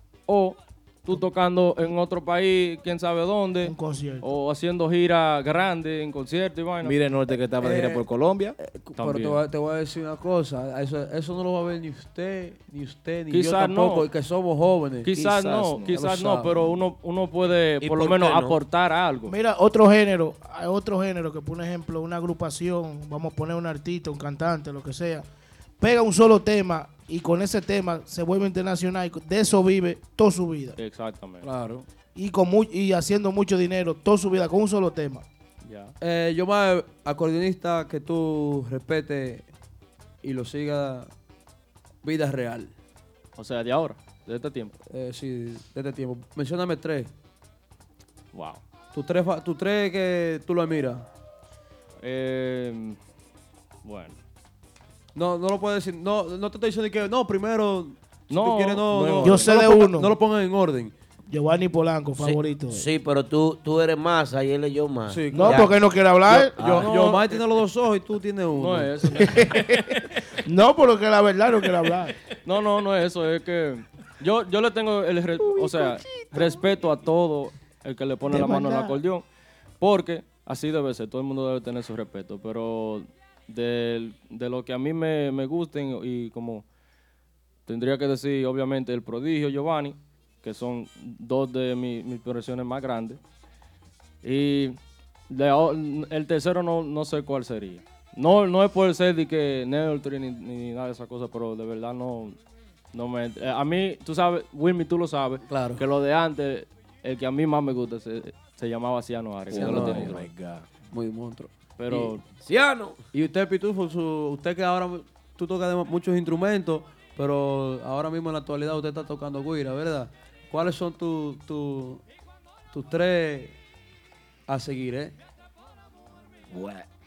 o tú tocando en otro país, quién sabe dónde? O haciendo giras grandes en conciertos y vaina. Mire el norte que estaba de gira Eh, por Colombia. También. Pero te voy, a, te voy a decir una cosa, eso, eso no lo va a ver ni usted, ni usted, ni yo Quizás no. tampoco, y que somos jóvenes. Quizás, no, quizás Ya no, lo pero uno, uno puede por, lo por menos qué no? aportar algo. Mira, otro género, hay otro género que, por ejemplo, una agrupación, vamos a poner un artista, un cantante, lo que sea, pega un solo tema y con ese tema se vuelve internacional y de eso vive toda su vida. Exactamente. Claro. Y, con mu- y haciendo mucho dinero toda su vida con un solo tema. Eh, yo más acordeonista que tú respetes y lo sigas vida real. O sea, de ahora, de este tiempo. Eh, sí, de este tiempo. Mencióname tres. Wow. Tus tres, fa- tus tres que tú lo admiras. Eh, bueno. No, no lo puedes decir. No, no te estoy diciendo que no, primero. si No, tú quieres, no, no en no. Yo sé No lo de ponga- uno. No lo pongas en orden. Giovanni Polanco, favorito. Sí, pero tú, tú eres más, ahí él leyó más. Sí, No, porque no quiere hablar. Yo, yo, Ah. yo más tiene los dos ojos y tú tienes uno. No es eso. No, porque la verdad no quiere hablar. No, no, no es eso. Es que yo, yo le tengo el re- o sea, respeto a todo el que le pone De la mano al verdad. acordeón. Porque así debe ser. Todo el mundo debe tener su respeto. Pero del- de lo que a mí me, me gusten y como tendría que decir, obviamente, el prodigio Giovanni, que son dos de mi- mis profesiones más grandes. Y de o- el tercero no, no sé cuál sería. No, no es por ser de que neutro ni, ni nada de esas cosas, pero de verdad no, no me... eh, A mí, tú sabes, Wilmy, tú lo sabes, Claro. que lo de antes, el que a mí más me gusta, se, se llamaba Ciano Ares. que Ciano no lo Ares. tengo. Oh my God. Muy monstruo. Pero- Y- Y usted, Pitufo, su- usted que ahora tú tocas de- muchos instrumentos, pero ahora mismo en la actualidad usted está tocando guira, ¿verdad? ¿Cuáles son tu- tu- tus tres a seguir, eh?